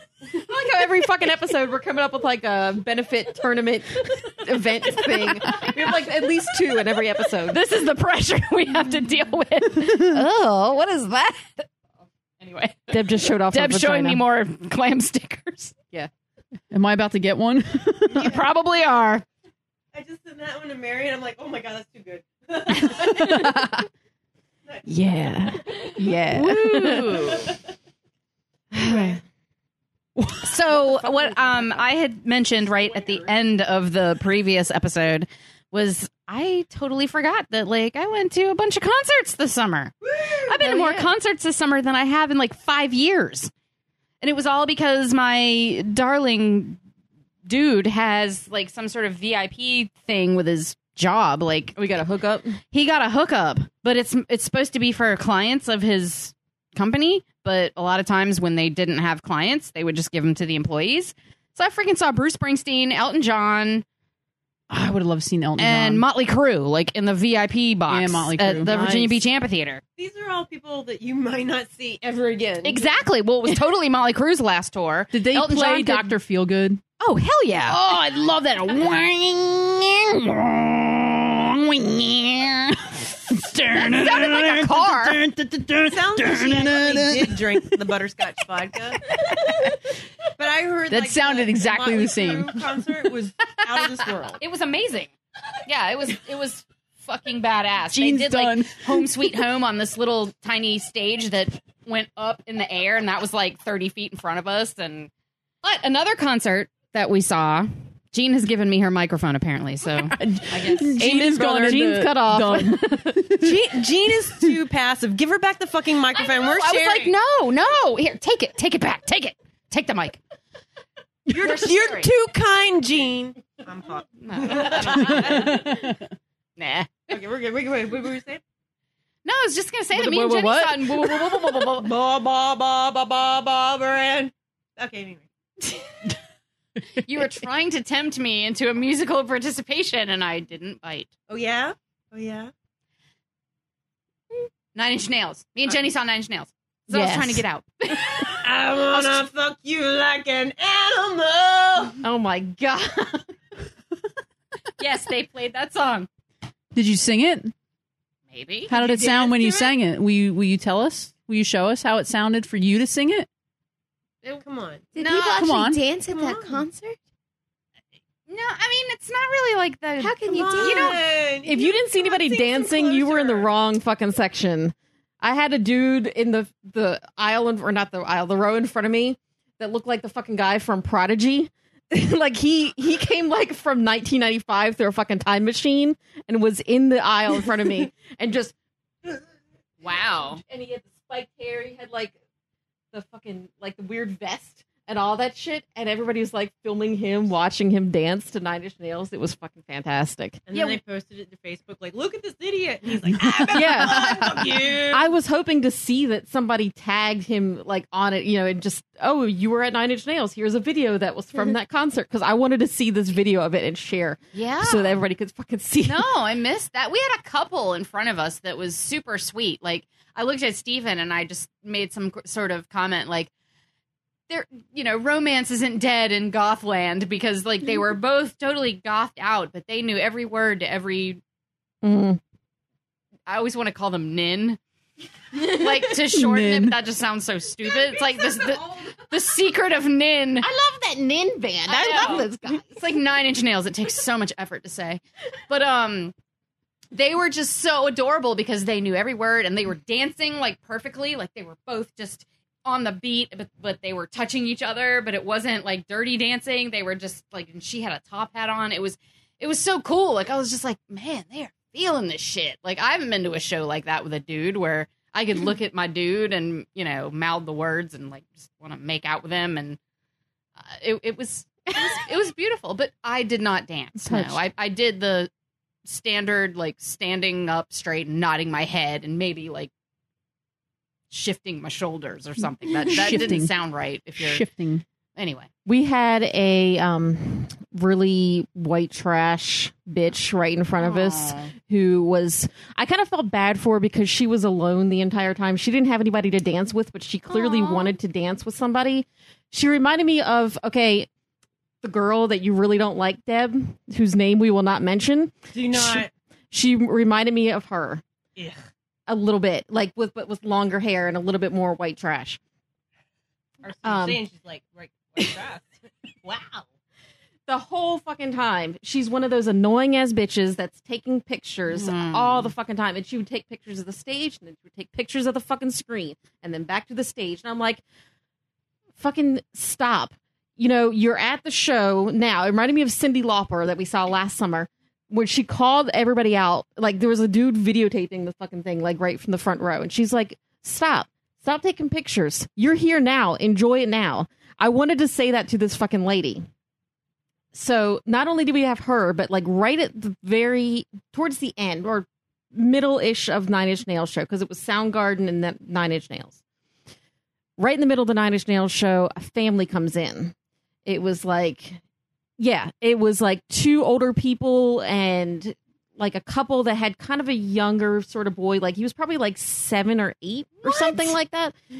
like how every fucking episode we're coming up with like a benefit tournament event thing. We have like at least two in every episode. This is the pressure we have to deal with. Oh, what is that? Anyway, Deb just showed off. Deb's showing me more clam stickers. Am I about to get one? You probably are. I just sent that one to Mary and I'm like, oh my God, that's too good. Yeah, yeah. So what um I had mentioned right at the end of the previous episode was I totally forgot that like I went to a bunch of concerts this summer. I've been to more concerts this summer than I have in like 5 years. And it was all because my darling dude has like some sort of VIP thing with his job like We got a hookup. he got a hookup, but it's it's supposed to be for clients of his company. But a lot of times when they didn't have clients, they would just give them to the employees. So I freaking saw Bruce Springsteen, Elton John, I would have loved to seen Elton and John. Motley Crue, like in the VIP box Yeah, Motley at Crue. the Virginia Nice. Beach Amphitheater. These are all people that you might not see ever again. Exactly. Well, it was totally Motley Crue's last tour. Did they Elton play John could- Doctor Feelgood? Oh hell yeah! Oh, I love that. sounded like a car. Sounds like she actually did drink the butterscotch vodka. But I heard That like, sounded exactly Motley the same. Crue concert was out of this world. It was amazing. Yeah, it was it was fucking badass. Gene's they did done. like home sweet home on this little tiny stage that went up in the air and that was like 30 feet in front of us and but another concert that we saw Gene has given me her microphone apparently, so Gene is gone. Gene's cut off. Done. Jean, Jean is too passive. Give her back the fucking microphone. We're I was sharing. like, no, no, here, take it, take it back, take it, take the mic. You're, you're too kind, Jean. I'm hot. Nah. Okay, we're good. Wait, wait, wait, what were you saying? No, I was just gonna say that me and What- Jenny what- saw it and- Ba ba ba ba ba ba brand. Okay, anyway. you were trying to tempt me into a musical participation and I didn't bite. Oh yeah, oh yeah. Nine Inch Nails. Me and Jenny saw Nine Inch Nails. So I was trying to get out. I wanna fuck you like an animal. Oh my god! yes, they played that song. Did you sing it? Maybe. How did it sound when you sang it? Will you will you tell us? Will you show us how it sounded for you to sing it? Come on. Did No, people come actually on. dance at Come that on. concert? No, I mean it's not really like the. How can you Come dance? on. You know, If you didn't see anybody Come on, dancing, you were in the closer. wrong fucking section. I had a dude in the the aisle in, or not the aisle, the row in front of me that looked like the fucking guy from Prodigy. like he he came like from 1995 through a fucking time machine and was in the aisle in front of me and just wow. and he had the spiked hair. He had like the fucking like the weird vest and all that shit. And everybody was like filming him, watching him dance to Nine Inch Nails. It was fucking fantastic. And then Yeah. they posted it to Facebook, like, look at this idiot. And he's like, ah, Yeah. fuck you. I was hoping to see that somebody tagged him like on it, you know, and just oh, you were at Nine Inch Nails. Here's a video that was from that concert because I wanted to see this video of it and share Yeah. so that everybody could fucking see. Ah. no, I missed that. We had a couple in front of us that was super sweet. Like I looked at Steven and I just made some gr- sort of comment like there you know, romance isn't dead in Gothland because like they were both totally gothed out, but they knew every word to every Mm. I always want to call them nin. like to shorten it, Nin. but that just sounds so stupid. It's like this the, the secret of nin. I love that Nin band. I I, know. love those guys. It's like nine inch nails. It takes so much effort to say. But um they were just so adorable because they knew every word and they were dancing like perfectly. Like they were both just on the beat, but but they were touching each other, but it wasn't like dirty dancing. They were just like and she had a top hat on. It was it was so cool. Like I was just like, man, they are feeling this shit. Like I haven't been to a show like that with a dude where I could look at my dude and you know mouth the words and like just want to make out with him, and uh, it it was it was, it was beautiful. But I did not dance. No, Touched. I I did the standard like standing up straight and nodding my head and maybe like shifting my shoulders or something. That that Shifting. didn't sound right. If you're Shifting. anyway, We had a um, really white trash bitch right in front of us Aw. who was I kind of felt bad for her because she was alone the entire time. She didn't have anybody to dance with, but she clearly wanted to dance with somebody. She reminded me of okay, the girl that you really don't like, Deb, whose name we will not mention. Do not. She reminded me of her Ugh. a little bit, like with but with longer hair and a little bit more white trash. Or she's Um, saying she's like, right, right fast. wow. the whole fucking time. She's one of those annoying ass bitches that's taking pictures Mm. Hmm. all the fucking time. And she would take pictures of the stage, and then she would take pictures of the fucking screen, and then back to the stage. And I'm like, fucking stop. You know, you're at the show now. It reminded me of Cindy Lauper that we saw last summer. When she called everybody out, like there was a dude videotaping the fucking thing, like right from the front row. And she's like, Stop, stop taking pictures. You're here now. Enjoy it now. I wanted to say that to this fucking lady so not only do we have her, but like right at the very towards the end or middle ish of Nine Inch Nails show because it was Soundgarden and then Nine Inch Nails. Right in the middle of the Nine Inch Nails show, a family comes in. It was like, yeah, it was like two older people and like a couple that had kind of a younger sort of boy. Like he was probably like seven or eight or something like that.